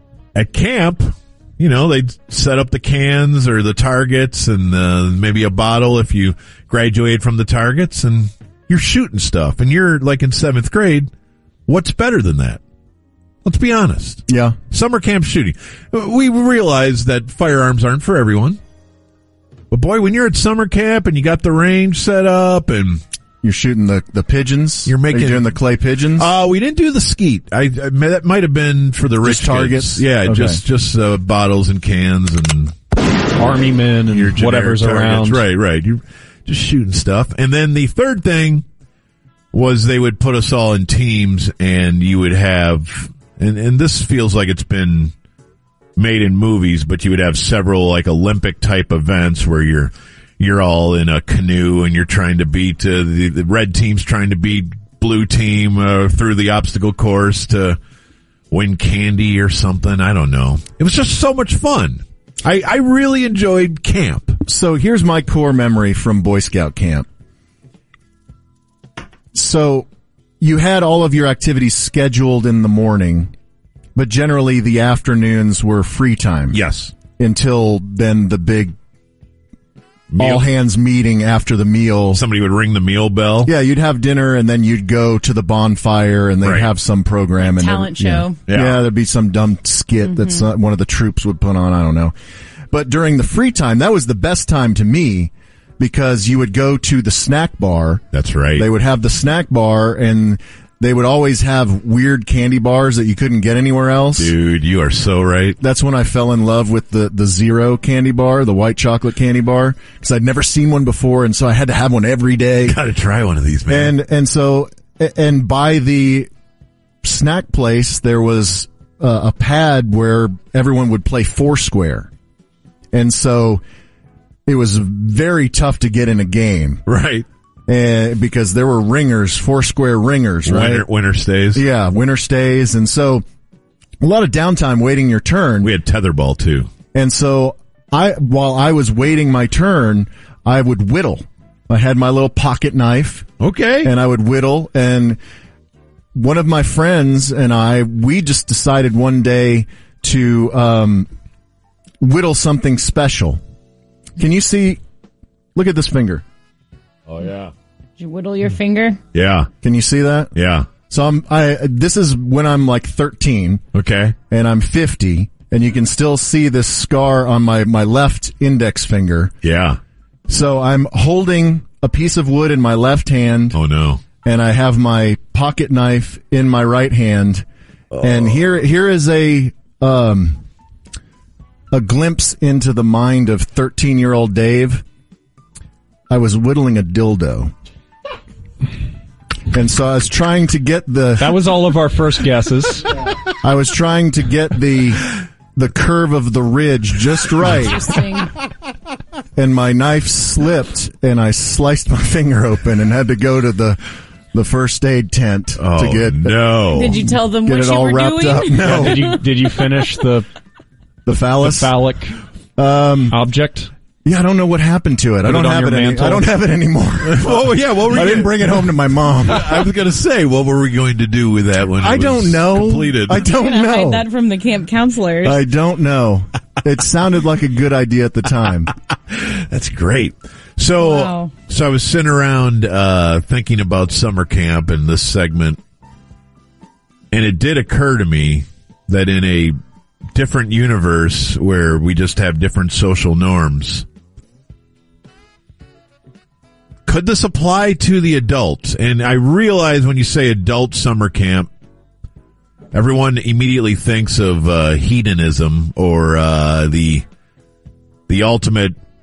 at camp, you know, they'd set up the cans or the targets and uh, maybe a bottle if you graduated from the targets and you're shooting stuff and you're like in seventh grade. What's better than that? Let's be honest. Yeah. Summer camp shooting. We realize that firearms aren't for everyone. But boy, when you're at summer camp and you got the range set up and You're shooting the, the pigeons. You're Are you making- doing the clay pigeons. uh, we didn't do the skeet. I, I that might have been for the rich Just targets? kids. Yeah, Okay. just just uh, bottles and cans and Oh. Army men and your generic whatever's targets. around. Right, right. You're just shooting stuff. And then the third thing was they would put us all in teams and you would have, and, and this feels like it's been made in movies, but you would have several like Olympic type events where you're, you're all in a canoe and you're trying to beat uh, the, the red team's trying to beat blue team uh, through the obstacle course to win candy or something. I don't know. It was just so much fun. I, I really enjoyed camp. so here's my core memory from Boy Scout camp. So you had all of your activities scheduled in the morning, but generally the afternoons were free time. Yes. Until then, the big all Meal. hands meeting after the meal. Somebody would ring the meal bell. Yeah, you'd have dinner and then you'd go to the bonfire and they'd Right. have some program and Talent every- yeah. show. Mm-hmm. Yeah. Yeah. there'd be some dumb skit that some, one of the troops would put on. I don't know. But during the free time, that was the best time to me because you would go to the snack bar. That's right. They would have the snack bar and they would always have weird candy bars that you couldn't get anywhere else. Dude, you are so right. That's when I fell in love with the, the zero candy bar, the white chocolate candy bar, because I'd never seen one before. And so I had to have one every day. Gotta try one of these, man. and and so and by the snack place there was uh, a pad where everyone would play foursquare and so it was very tough to get in a game right. uh, because there were ringers foursquare ringers right Winter, winter stays. yeah winter stays and so a lot of downtime waiting your turn We had tetherball too. and so I, while I was waiting my turn, I would whittle. I had my little pocket knife Okay. and I would whittle. And one of my friends and I, we just decided one day to um, whittle something special. Can you see? Look at this finger. oh yeah. Did you whittle your finger? Yeah. Can you see that? Yeah. So I'm. I this is when I'm like 13 Okay. and I'm 50, and you can still see this scar on my my left index finger. Yeah. So I'm holding a piece of wood in my left hand. Oh no. and I have my pocket knife in my right hand. And here, here is a um, a glimpse into the mind of thirteen-year-old Dave. I was whittling a dildo, and so I was trying to get the That was all of our first guesses. I was trying to get the the curve of the ridge just right, Interesting. and my knife slipped, and I sliced my finger open, and had to go to the the first aid tent Oh to get no. Did you tell them get what it you all were wrapped doing? up. No, Uh, did you did you finish the the phallus. phallic Um, object? yeah, I don't know what happened to it. I Put it don't on have your it. Any- mantle. I don't have it anymore. I oh yeah. What were you? didn't bring it home to my mom. I was gonna say, what were we going to do with that when it I was don't know. Completed. I don't Gonna hide that know. from the camp counselors. I don't know. It sounded like a good idea at the time. That's great. So, Wow. so I was sitting around uh, thinking about summer camp and this segment, and it did occur to me that in a different universe where we just have different social norms, could this apply to the adults? And I realize when you say adult summer camp, everyone immediately thinks of uh, hedonism or uh, the the ultimate